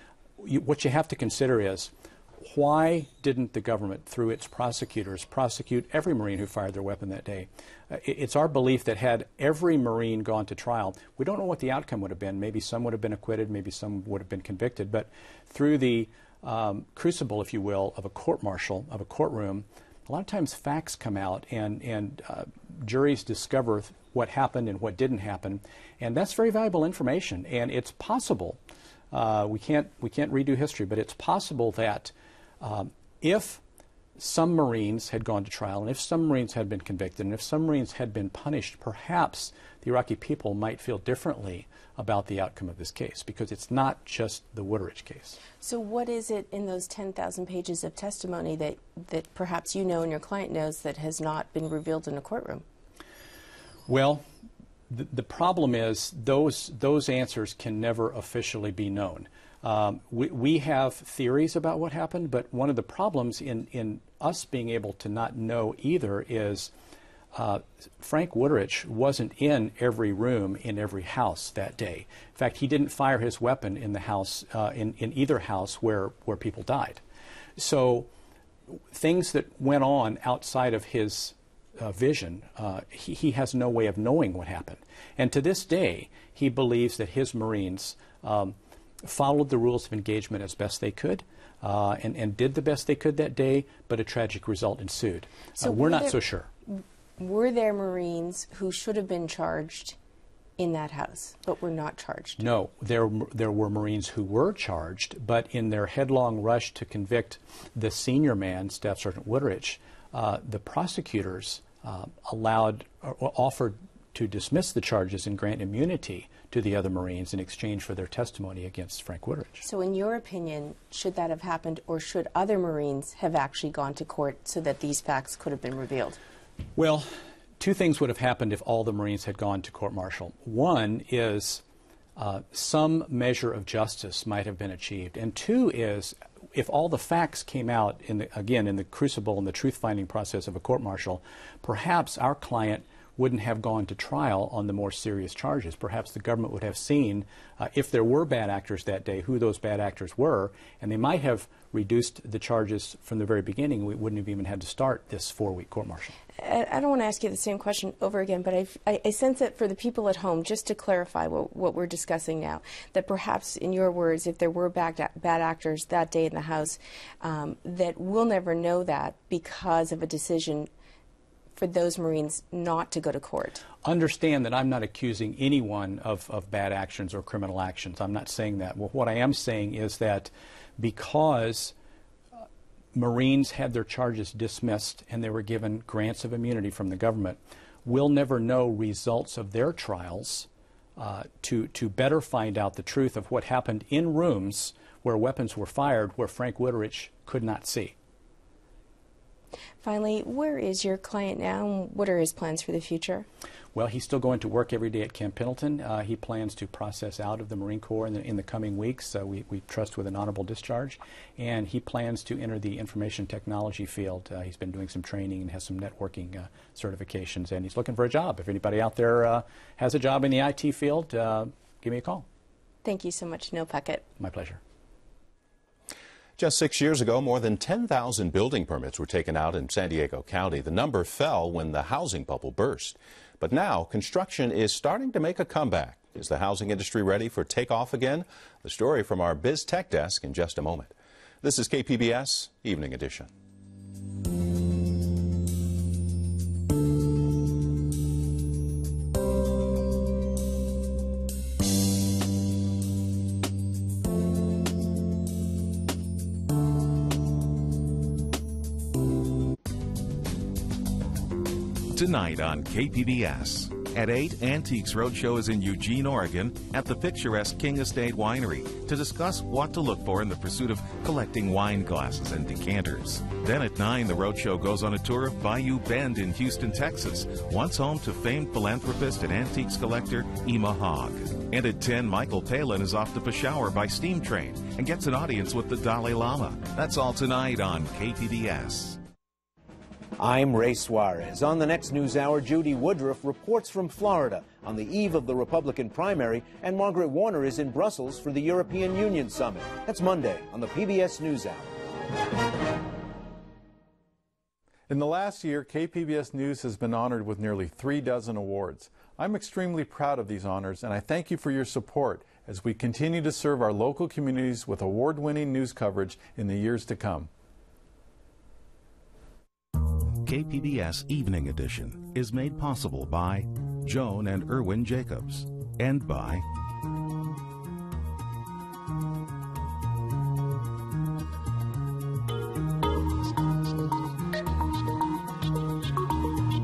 You, what you have to consider is why didn't the government, through its prosecutors, prosecute every Marine who fired their weapon that day? Uh, it's our belief that had every Marine gone to trial, we don't know what the outcome would have been. Maybe some would have been acquitted, maybe some would have been convicted, but through the um, crucible, if you will, of a court martial, of a courtroom, a lot of times facts come out and, and uh, juries discover what happened and what didn't happen, and that's very valuable information. And it's possible, uh, we, can't, we can't redo history, but it's possible that um, if some Marines had gone to trial, and if some Marines had been convicted, and if some Marines had been punished, perhaps the Iraqi people might feel differently about the outcome of this case because it's not just the Wuterich case. So, what is it in those 10,000 pages of testimony that, that perhaps you know and your client knows that has not been revealed in a courtroom? Well, the, the problem is those, those answers can never officially be known. Um, we, we, have theories about what happened, but one of the problems in, in us being able to not know either is uh, Frank Wuterich wasn't in every room in every house that day. In fact, he didn't fire his weapon in the house, uh, in, in either house where, where people died. So things that went on outside of his uh, vision, uh, he, he, has no way of knowing what happened. And to this day, he believes that his Marines um, followed the rules of engagement as best they could. Uh, and, and, did the best they could that day, but a tragic result ensued. So uh, we're not there, so sure. Were there Marines who should have been charged in that house, but were not charged? No, there, there were Marines who were charged, but in their headlong rush to convict the senior man, Staff Sergeant Wuterich, uh, the prosecutors uh, allowed or offered to dismiss the charges and grant immunity to the other Marines in exchange for their testimony against Frank Wuterich. So, in your opinion, should that have happened, or should other Marines have actually gone to court so that these facts could have been revealed? Well, two things would have happened if all the Marines had gone to court martial. One is uh, some measure of justice might have been achieved, and two is if all the facts came out in the, again in the crucible and the truth finding process of a court martial, perhaps our client wouldn't have gone to trial on the more serious charges. Perhaps the government would have seen, uh, if there were bad actors that day, who those bad actors were, and they might have reduced the charges from the very beginning. We wouldn't have even had to start this four week court martial. I don't want to ask you the same question over again, but I, I sense that for the people at home, just to clarify what, what, we're discussing now, that perhaps, in your words, if there were bad, bad actors that day in the House, um, that we'll never know that because of a decision for those Marines not to go to court? Understand that I'm not accusing anyone of, of bad actions or criminal actions. I'm not saying that. Well, what I am saying is that because uh, Marines had their charges dismissed and they were given grants of immunity from the government, we'll never know results of their trials uh, to, to better find out the truth of what happened in rooms where weapons were fired where Frank Wuterich could not see. Finally, where is your client now and what are his plans for the future? Well, he's still going to work every day at Camp Pendleton. Uh, he plans to process out of the Marine Corps in the, in the coming weeks. Uh, we, we trust with an honorable discharge. And he plans to enter the information technology field. Uh, he's been doing some training and has some networking uh, certifications. And he's looking for a job. If anybody out there uh, has a job in the IT field, uh, give me a call. Thank you so much, Neal Puckett. My pleasure. Just six years ago, more than 10,000 building permits were taken out in San Diego County. The number fell when the housing bubble burst. But now, construction is starting to make a comeback. Is the housing industry ready for takeoff again? The story from our Biz Tech desk in just a moment. This is KPBS Evening Edition. Tonight on KPBS. At 8, Antiques Roadshow is in Eugene, Oregon at the picturesque King Estate Winery to discuss what to look for in the pursuit of collecting wine glasses and decanters. Then at 9, the Roadshow goes on a tour of Bayou Bend in Houston, Texas, once home to famed philanthropist and antiques collector Ima Hogg. And at 10, Michael Palin is off to Peshawar by steam train and gets an audience with the Dalai Lama. That's all tonight on KPBS. I'm Ray Suarez. On the next news hour, Judy Woodruff reports from Florida on the eve of the Republican primary, and Margaret Warner is in Brussels for the European Union summit. That's Monday on the PBS NewsHour. In the last year, KPBS News has been honored with nearly three dozen awards. I'm extremely proud of these honors, and I thank you for your support as we continue to serve our local communities with award winning news coverage in the years to come. KPBS Evening Edition is made possible by Joan and Irwin Jacobs and by